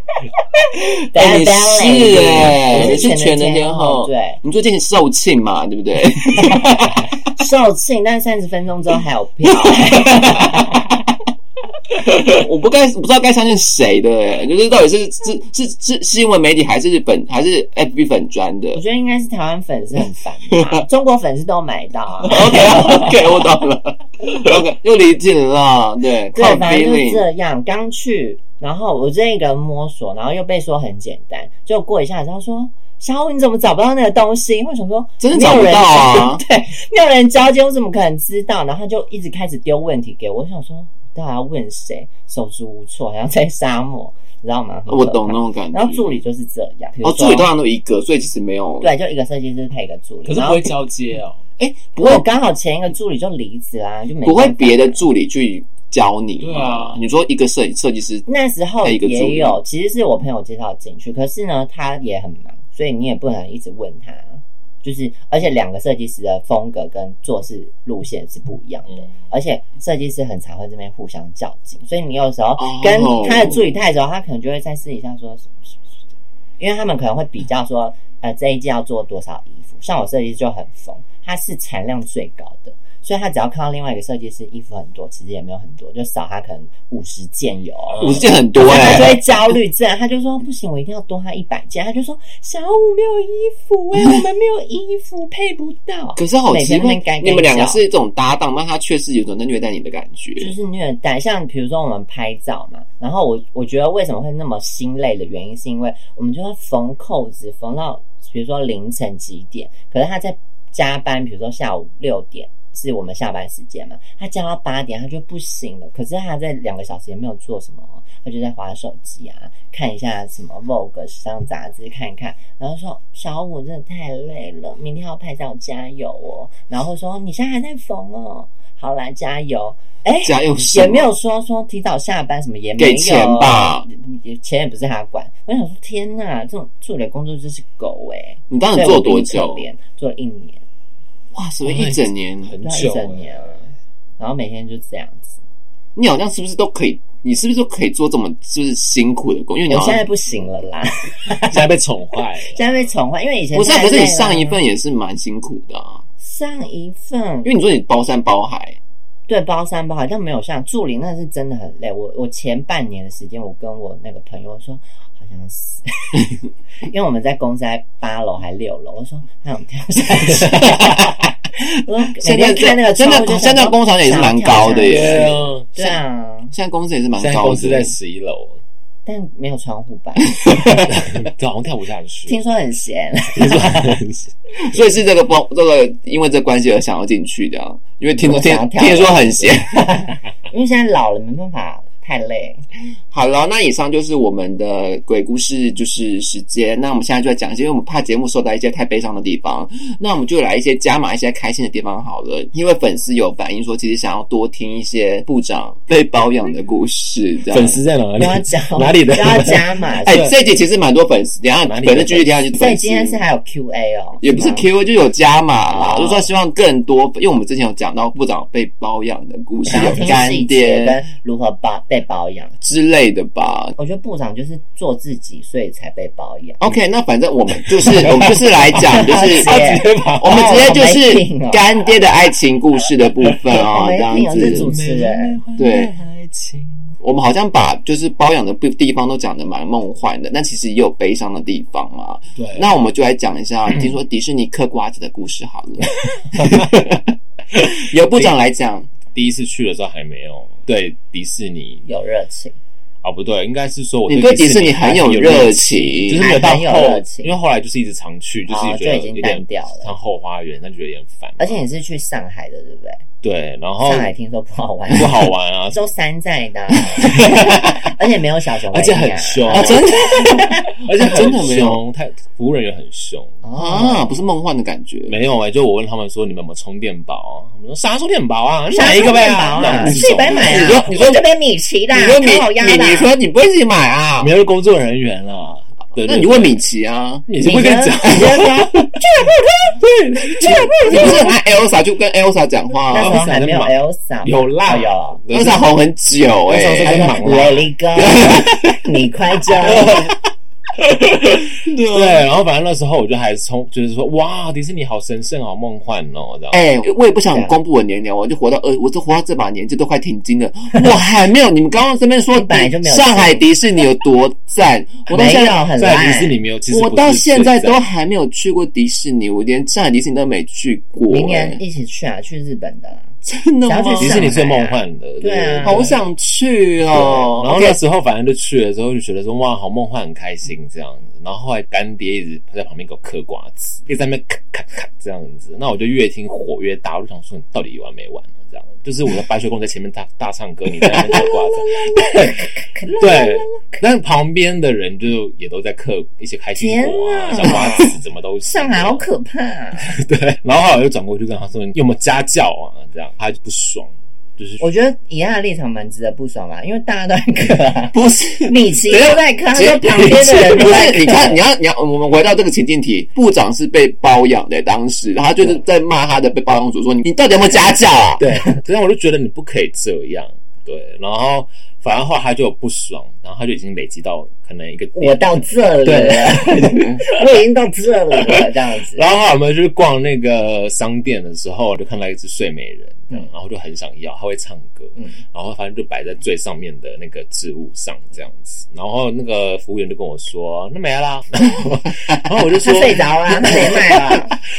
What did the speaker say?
对哎你是哎我你是全能能天后对，你最近售罄嘛，对不对？售罄，但三十分钟之后还有 票。我不该不知道该相信谁的、哎就是到底是是是是新闻媒体还是本还是 FB 粉砖的我觉得应该是台湾粉丝很烦吧，中国粉丝都买到啊。 ？OK OK，我懂了，OK 又理解了，对，对靠，反正就是 feeling，这样。刚去，然后我这个摸索，然后又被说很简单，就过一下子，他说：“小五，你怎么找不到那个东西？”我想说，真的没有找不人到啊 对，没有人交接，我怎么可能知道？然后他就一直开始丢问题给我，我想说，到底要问谁？手足无措，好像在沙漠，你知道吗？很 可我懂那怕。种感觉。然后助理就是这样，比如哦，说助理通常都一个，所以其实没有。对，就一个设计师配一个助理，可是不会交接哦。哎，不不会过刚好前一个助理就离职啦，就没不会办法别的助理去教你吗对啊你说一个设设计师，那时候配一个助理也有，其实是我朋友介绍进去，可是呢，他也很忙，所以你也不能一直问他。就是，而且两个设计师的风格跟做事路线是不一样的，嗯而且设计师很常会这边互相较劲，所以你有时候哦跟他的助理太熟，他可能就会在私底下说，因为他们可能会比较说，呃，这一季要做多少衣服。像我设计师就很疯，他是产量最高的，所以他只要看到另外一个设计师衣服很多，其实也没有很多，就少他可能五十件有哦，五十件很多他哎、就会焦虑症，他就说不行，我一定要多他一百件。他就说小五没有衣服 哎、我们没有衣服配不到。可是好每奇天在那怪边干，你们两个干笑是这种搭档，那他确实有种在虐待你的感觉。就是虐待，像比如说我们拍照嘛，然后我我觉得为什么会那么心累的原因，是因为我们就要缝扣子，缝到比如说凌晨几点，可是他在加班，比如说下午六点是我们下班时间嘛，他加到八点他就不行了，可是他在两个小时也没有做什么哦，他就在划手机啊，看一下什么 Vogue 时尚杂志看一看，然后说小五真的太累了，明天要拍照加油哦，然后说你现在还在缝哦。好啦，加油！哎，家用什也么没有说说提早下班什么，也没有给钱吧，也钱也不是他管。我想说，天哪，这种助理的工作真是狗哎、欸！你当时对做我比多你可久？怜做了一年，哇，什么一整年？很对啊久一整欸年啊，然后每天就这样子。你好像是不是都可以？你是不是都可以做这么就是辛苦的工？因为你我好现在像不行了啦， 现在被宠 坏了。现在被宠坏，因为以前不是啊，太可是累你了上一份也是蛮辛苦的啊。上一份因为你说你包山包海，对包三包，好像没有像助理那是真的很累。我我前半年的时间，我跟我那个朋友说，好像是，因为我们在公司在八楼还六楼，我说他想跳下去。我说每 现在天看那个真窗户就的想现在说工厂也是蛮高的想要跳下去耶对，啊，对啊，现在公司也是蛮现在高公司在的。十一 楼，但没有窗户吧？啊早上跳不下去。听说很闲，所以是这个包这个因为这关系而想要进去的啊，因为听说我听想要跳听说很闲。因为现在老了没办法，太累。好了，那以上就是我们的鬼故事，就是时间。那我们现在就来讲一些，因为我们怕节目受到一些太悲伤的地方，那我们就来一些加码一些开心的地方好了。因为粉丝有反映说，其实想要多听一些部长被包养的故事。这样粉，丝在哪不里 要讲？哪里的？不要加码。哎、这一集其实蛮多粉丝，等一下哪里粉丝继续听下去。所以粉丝今天是还有 Q&A 哦，也不是吗 Q 就有加码啦，哦就说希望更多，因为我们之前有讲到部长被包养的故事，想要有听干哦细节爹，跟如何包被被包养。之类的吧。我觉得部长就是做自己，所以才被包养。哦 OK，那反正我们就是 我们就是来讲，就是他嗯 直接把我们直接就好没品是哦干爹的爱情故事的部分啊、 好没这样品哦这主子。持人对爱情我们好像把就是包养的地地方都讲的蛮梦幻的，但其实也有悲伤的地方嘛。对，那我们就来讲一下，嗯听说迪士尼嗑瓜子的故事好了。 由部长来讲，第一次去的时候还没有对迪士尼有热情，哦，不对，应该是说我你对对迪士尼很有热热，情，就是没有到很有后热，情因为后来就是一直常去，就是哦觉得就已经有淡点掉了像后花园，但觉得有点烦。而且你是去上海的，对不对？对，然后上海听说不好玩，不好玩啊，周山寨的啊，而且没有小熊维尼啊，而且很凶，啊，真的而且真的很没有凶，太服务人员很凶。哦，啊，不是梦幻的感觉。没有哎、就我问他们说你们有没有充电宝？啊我们说啥充电宝啊？你买一个呗、啊，那我你们自己买买啊！你说你说我这边米奇的啊，你说米烤好鸭你的你啊，说你不会自己买啊？没有工作人员啊。对那你问米奇啊？你是不会你跟呢讲，你呢 你不是拿 Elsa 就跟 Elsa 讲话那时啊候还没有 Elsa，有啦哦有。 ？Elsa 红很久哎、那时候他是欸，跟说忙啦：“Let it go，你快走。对，然后反正那时候我就还冲，就是说哇，迪士尼好神圣，好梦幻哦，这样。哎、我也不想公布我年龄，我就活到二，我就活到这把年纪都快停经 了，我还没有。你们刚刚身边说你本来就没有上海迪士尼有多赞，”我到没现有在。很在迪士烂，尼没有，其实我不是到现在都最还没有去过迪士尼，我连上海迪士尼都没去过、明年哎一起去啊，去日本的啦。真的吗想要？去迪士尼最梦幻的，哦对啊好想去哦！然后 OK，那时候反正就去了之后就觉得说哇好梦幻很开心这样子，然后后来干爹一直在旁边给我嗑瓜子，一直在那边咔咔咔这样子，那我就越听火越大，我就想说你到底有完没完啊这样，就是我的白雪公主在前面大大唱歌，你在那边嗑瓜子，对对，但是旁边的人就也都在嗑一些开心果啊，天小哪瓜子怎么都吃上海好可怕啊， 对，然后后来我就转过去跟他说你有没有家教啊这样，他就不爽，就是我觉得以他的立场蛮值得不爽啊啦，因为大家都在磕啊，不是米奇都在磕，他其实说旁 边的人不都在是，磕。你看，你要你要，我们回到这个情境题，部长是被包养的，当时他就是在骂他的被包养主说你你到底有没有家教啊？对，所以我就觉得你不可以这样，对。然后反而后来他就有不爽，然后他就已经累积到可能一个我到这里了， 我已经到这里了，这样子。然后后来我们去逛那个商店的时候，就看到一只睡美人，嗯然后就很想要，她会唱歌，嗯然后反正就摆在最上面的那个置物上这样子。然后那个服务员就跟我说：“那没啦。” 然后我就他说：“睡着 啦，他没卖啊啦。